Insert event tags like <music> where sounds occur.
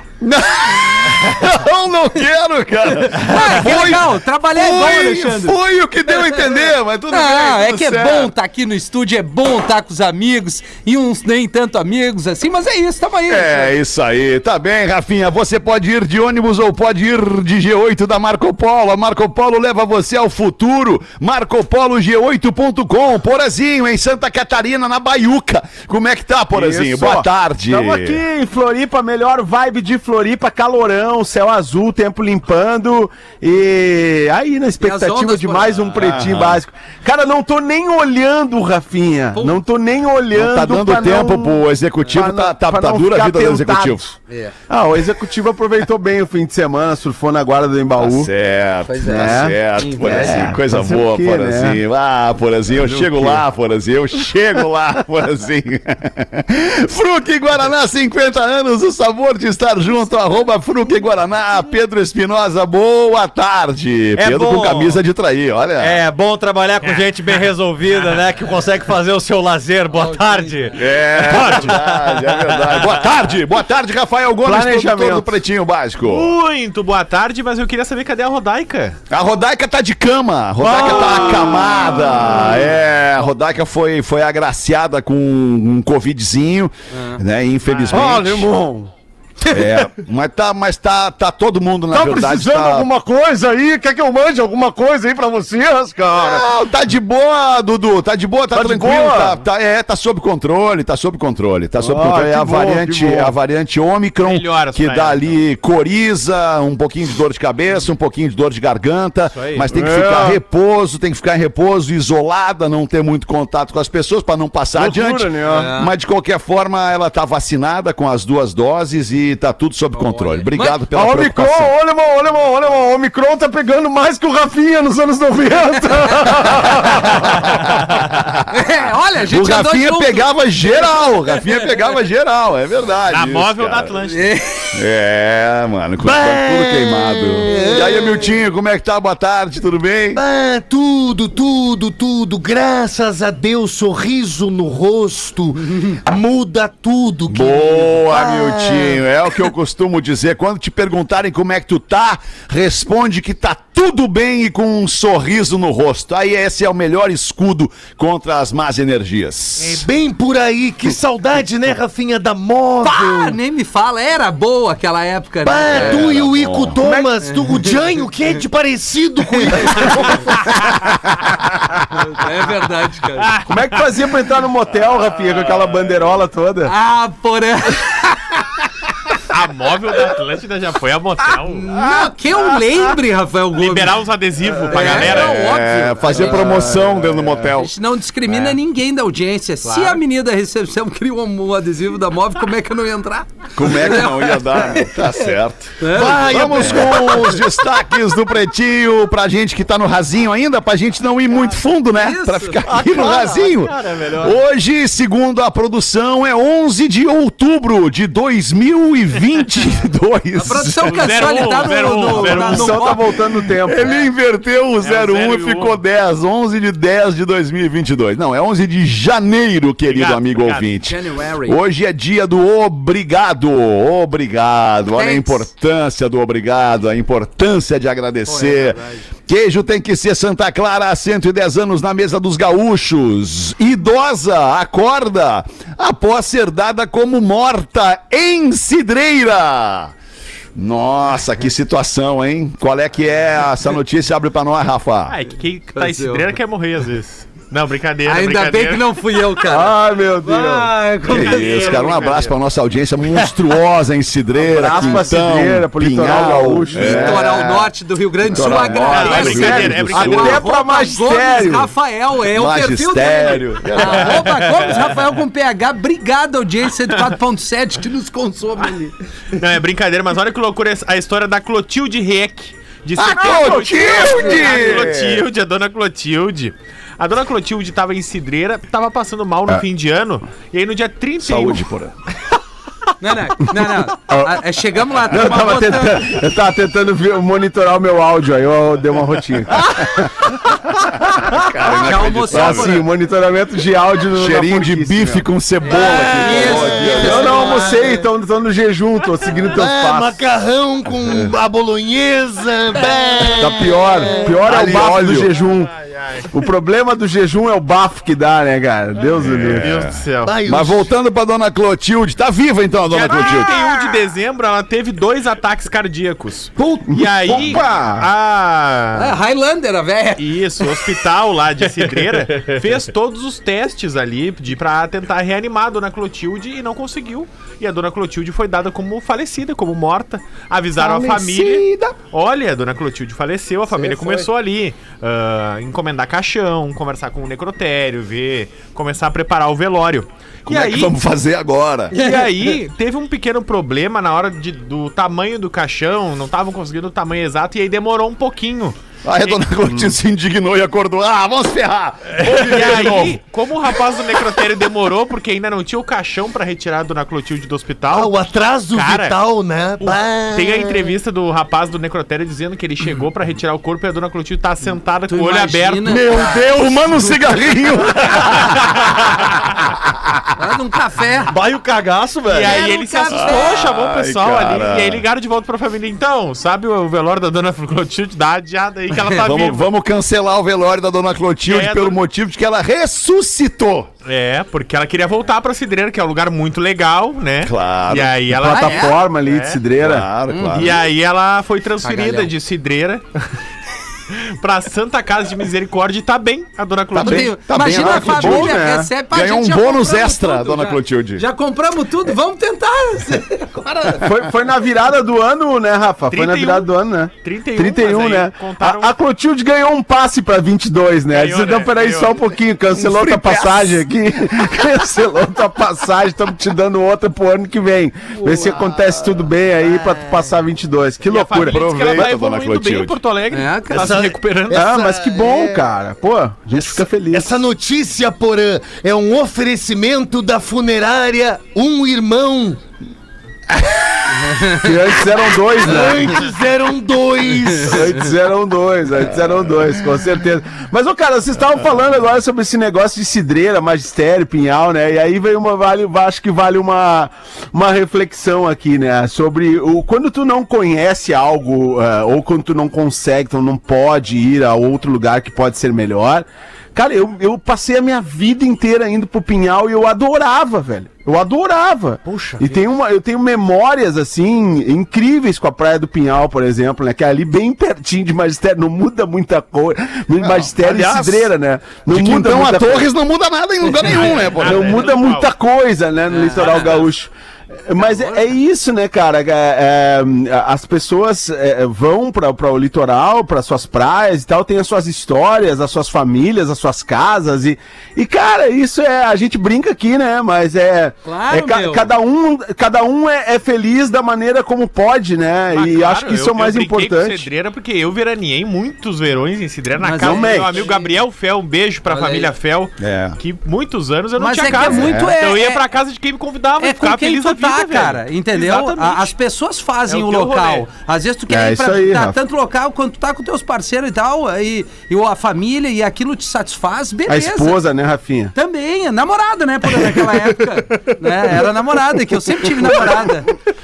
Não, não quero, cara. Ah, que legal, trabalhar é bom, foi, Alexandre. foi o que deu a entender, mas tudo Não, bem. é tudo que é certo. bom estar aqui no estúdio, é bom estar com os amigos e uns nem tanto amigos assim, mas é isso, tamo aí. É isso aí, tá bem, Rafinha. Você pode ir de ônibus ou pode ir de G8 da Marco Polo. A Marco Polo leva você ao futuro. MarcoPoloG8.com. Porazinho, em Santa Catarina, na Baiuca. Como é que tá, Porazinho? Isso. Boa tarde. Estamos aqui em Floripa, melhor vibe de Floripa, calorão, céu azul, tempo limpando e aí na E as expectativa ondas de por- mais um pretinho Aham. básico. Cara, não tô nem olhando, Rafinha. Pô. Não tô nem olhando. Não tá dando pra tempo não- pro executivo, pra não- tá, tá, pra tá não dura a ficar vida do tentado. executivo. É. Ah, o executivo aproveitou bem o fim de semana, surfou na guarda do Tá Embaú. certo, Pois tá é. certo, Sim, Porazinho. é. Coisa Fazer boa, o quê, né? Porazinho. Ah, Porazinho, eu chego o quê? lá, Porazinho, eu chego <laughs> lá, Porazinho. Fruque Guaraná, 50 anos, o sabor de estar junto, arroba Fruque Guaraná, Pedro Espinosa, boa tarde. É Pedro com bom. camisa de trair, olha. É bom trabalhar com gente bem resolvida, né? Que consegue fazer o seu lazer. Boa tarde. É, verdade, é verdade. Boa tarde, boa tarde, Rafael Gomes, Planejamento. produtor do Pretinho Uh, Básico. Muito boa tarde, mas eu queria saber cadê a Rodaica? A Rodaica tá de cama, a Rodaica tá Ah! acamada. É, a Rodaica foi, foi agraciada com um covidzinho, É. né? Infelizmente. irmão. É, mas tá, mas tá, tá todo mundo na Tá verdade precisando de tá, alguma coisa aí? Quer que eu mande alguma coisa aí pra vocês, cara? Não, tá de boa, Dudu, tá de boa, tá, Tá de tranquilo, boa? Tá, tá- é, tá sob controle, tá sob controle, tá sob Ah, controle. É que a bom, variante, que bom. a variante Ômicron Melhoras que pra dá ela, ali coriza, um pouquinho de dor de cabeça, um pouquinho de dor de garganta, aí. mas tem que É. ficar repouso, tem que ficar em repouso, isolada, não ter muito contato com as pessoas pra não passar Loucura, adiante. É. né? Mas de qualquer forma, ela tá vacinada com as duas doses e tá tudo sob controle. Obrigado pela A Ah, Omicron, preocupação. olha, irmão, olha, irmão, olha, irmão, a Omicron tá pegando mais que o Rafinha nos anos 90. É, olha, a O gente andou Rafinha junto. pegava geral, o Rafinha pegava geral, é verdade. Na isso, móvel da cara. Atlântida. É, mano, com o corpo tudo queimado. E aí, Miltinho, como é que tá? Boa tarde, tudo bem? Ah, tudo, tudo, tudo. Graças a Deus, sorriso no rosto. Muda tudo. Boa, Miltinho. É o que eu costumo dizer. Quando te perguntarem como é que tu tá, responde que tá tudo bem e com um sorriso no rosto. Aí esse é o melhor escudo contra as más É energias. bem por aí. Que saudade, né, Rafinha, da Pá, móvel. nem me fala, era boa aquela época, Pá, né? tu e o Ico Thomas, tu, o Jânio, que é de parecido com o Ico É verdade, cara. <laughs> Como é que fazia <laughs> pra entrar no motel, Rafinha, com aquela bandeirola toda? Ah, porém. A móvel da Atlântida já foi a motel. Não, que eu lembre, Rafael Gomes. Liberar os adesivos pra É, galera. um não, É, óbvio. fazer promoção dentro do A motel. gente não discrimina ninguém da audiência. Se a menina da recepção <laughs> criou um adesivo da móvel, como é que eu não ia entrar? Como é que não ia dar? né? Tá certo. Vai, Vamos com os destaques do Pretinho pra gente que tá no rasinho ainda, pra gente não ir muito fundo, né? Isso. Pra ficar aqui no rasinho. Hoje, segundo a produção, é 11 de outubro de 2022. A produção Zero cansou, um, ele tá no- zero um, no- zero na- um. O no São tá copo. voltando o tempo. <laughs> Ele inverteu o 01 zero e e um. ficou 10, 11 de 10 de 2022. Não, é 11 de janeiro, querido Obrigado, amigo obrigado. ouvinte. January. Hoje é dia do obrigado. Obrigado. Olha a Thanks. importância do obrigado, a importância de agradecer. Queijo tem que ser Santa Clara há 110 anos na mesa dos gaúchos. Idosa, acorda após ser dada como morta em cidreira. Nossa, que situação, hein? Qual é que é essa notícia? Abre pra nós, Rafa. Ai, que quem tá estreia quer morrer às vezes. Não, brincadeira, Ainda bem brincadeira. que não fui eu, cara. Ai, meu Deus. Ah, <laughs> Que como- isso, cara. Um abraço pra nossa audiência monstruosa em Cidreira. Um abraço pra Quintão, Cidreira, pro litoral gaúcho. é. Litoral Norte do Rio Grande do Sul Litoral agradece. Norte, É brincadeira, é Rio Grande do brincadeira. Sul. Até pra magistério. Gomes Rafael, é o perfil dele. Magistério. Arroba Gomes Rafael com PH, obrigado audiência 104.7 que nos consome ali. Não, é brincadeira, mas olha que loucura essa- a história da Clotilde Rieck. De Ah, 78. Clotilde! A Clotilde, a dona Clotilde. A dona Clotilde tava em Cidreira, tava passando mal no fim de ano, e um, aí no dia 31... Saúde, porra. Não, não, não, não. Ah, é, chegamos lá, tava Eu tava, botando- tentando, eu tava Tá tentando ver- monitorar o meu áudio, aí eu dei uma rotina. já almoçamos. assim, monitoramento de áudio no Cheirinho de bife com cebola. Isso, Eu isso. É, não almocei, tô, tô no jejum, tô seguindo teus É, passos. macarrão com a bolonhesa. bem. Tá pior. Pior é Ali, o bafo óleo. do jejum. O problema do jejum é o bafo que dá, né, cara? Deus do Meu livre. Deus do céu. Ai, Mas eu- voltando pra dona Clotilde. Tá viva então a dona Dia Clotilde? 31 de dezembro, ela teve dois ataques cardíacos. E aí, Opa! a... Ah, Highlander, a velha. Isso, o hospital lá de Cidreira fez todos os testes ali de, pra tentar reanimar a dona Clotilde e não conseguiu. E a dona Clotilde foi dada como falecida, como morta. Avisaram a família. Olha, a dona Clotilde faleceu, a família começou ali ah, encomendar caixão, conversar com o necrotério, ver, começar a preparar o velório. Como é que vamos fazer agora? E aí, teve um pequeno problema na hora de- do tamanho do caixão, não estavam conseguindo o tamanho exato, e aí demorou um pouquinho. Aí a dona Clotilde se indignou e acordou. Ah, vamos ferrar. Vamos E viver de é novo. aí, como o rapaz do necrotério demorou, porque ainda não tinha o caixão pra retirar a dona Clotilde do Ah, hospital, o atraso Cara, vital, né? o- Bah. tem a entrevista do rapaz do necrotério dizendo que ele chegou pra retirar o corpo e a dona Clotilde tá sentada com o olho <laughs> aberto. Meu Deus, manda um <laughs> cigarrinho. Manda um café. Vai o cagaço, E velho. aí Quero ele se café. assustou, chamou o Ai, pessoal cara. ali, e aí ligaram de volta pra família. Então, sabe o velório da dona Clotilde? Dá adiada aí que ela tá <laughs> Vamos, viva. vamos cancelar o velório da dona Clotilde É, pelo dona- motivo de que ela ressuscitou. É, porque ela queria voltar pra Cidreira, que é um lugar muito legal, né? Claro. E aí ela... é é? Plataforma ali de É, cidreira. Claro, claro. E aí ela foi transferida Cagalhão. de Cidreira <laughs> pra Santa Casa de Misericórdia e tá bem a dona Clotilde. bem, tá bem, Imagina ah, a que bom, família né? recebe pá, Ganhou gente, um já bônus compramos extra, dona já. Clotilde. Já compramos tudo, vamos tentar. Agora. Foi, foi na virada do ano, né, Rafa? Foi na 31. virada do ano, né? 31, 31, mas aí né? contaram- A, a Clotilde ganhou um passe pra 22, né? Ganhou, Disse, não, né? peraí, Ganhou. só um pouquinho, Um cancelou free tua pass. passagem aqui. <laughs> cancelou tua passagem, estamos te dando outra pro ano que vem. Vê se acontece tudo bem aí pra tu passar 22. Que E a família loucura. diz que ela Aproveita, tá evoluindo dona Clotilde. bem em Porto Alegre. É, cara. tá se Essa- recuperando. Ah, Essa- mas que bom, é. cara. Pô, a gente fica feliz. Essa notícia, Porã, é um oferecimento da funerária Um Irmão. Que antes eram <laughs> dois, né? Antes eram dois. Antes eram dois, antes eram dois, com certeza. Mas, ô, cara, vocês estavam falando agora sobre esse negócio de cidreira, magistério, pinhal, né? E aí veio uma, vale, acho que vale uma, uma reflexão aqui, né? Sobre o, quando tu não conhece algo, eh, ou quando tu não consegue, tu não pode ir a outro lugar que pode ser melhor. Cara, eu, eu passei a minha vida inteira indo pro Pinhal e eu adorava, velho. Eu adorava. Puxa. E tem uma, eu tenho memórias, assim, incríveis com a Praia do Pinhal, por exemplo, né? Que é ali bem pertinho de Magistério. Não muda muita coisa. Magistério aliás, e Cidreira, né? Não De muda Quintão a muita coisa. é Torres não muda nada em lugar nenhum, né, pô? Não muda total. Ah, muita coisa, né, no litoral gaúcho. Mas é, é tá. isso, né, cara? É, é, as pessoas é, vão para o litoral, para suas praias e tal, tem as suas histórias, as suas famílias, as suas casas e, e cara, isso é a gente brinca aqui, né? Mas é, Claro, é ca- meu. cada um, cada um é, é feliz da maneira como pode, né? Ah, e claro, acho que isso eu- é o mais eu brinquei Com importante. Cedreira porque eu veraneei muitos verões em Cidreira na Mas é casa do realmente. meu amigo Gabriel Fel. Um beijo pra Olha família aí. Fel, É. que muitos anos eu não Mas tinha é que é casa. muito- Então eu é- ia é- pra casa de quem me convidava, É com ficava quem feliz tu da vida, tá, velho. cara, entendeu? Exatamente. A- as pessoas fazem É o o teu local. rolê. Às vezes tu quer É ir pra isso aí, tá, Rafa. tanto local quanto tu tá com teus parceiros e tal, e, e a família, e aquilo te satisfaz, beleza. A esposa, né, Rafinha? Também, é namorada, né? Por naquela época. né? Era namorada, que eu sempre tive namorada.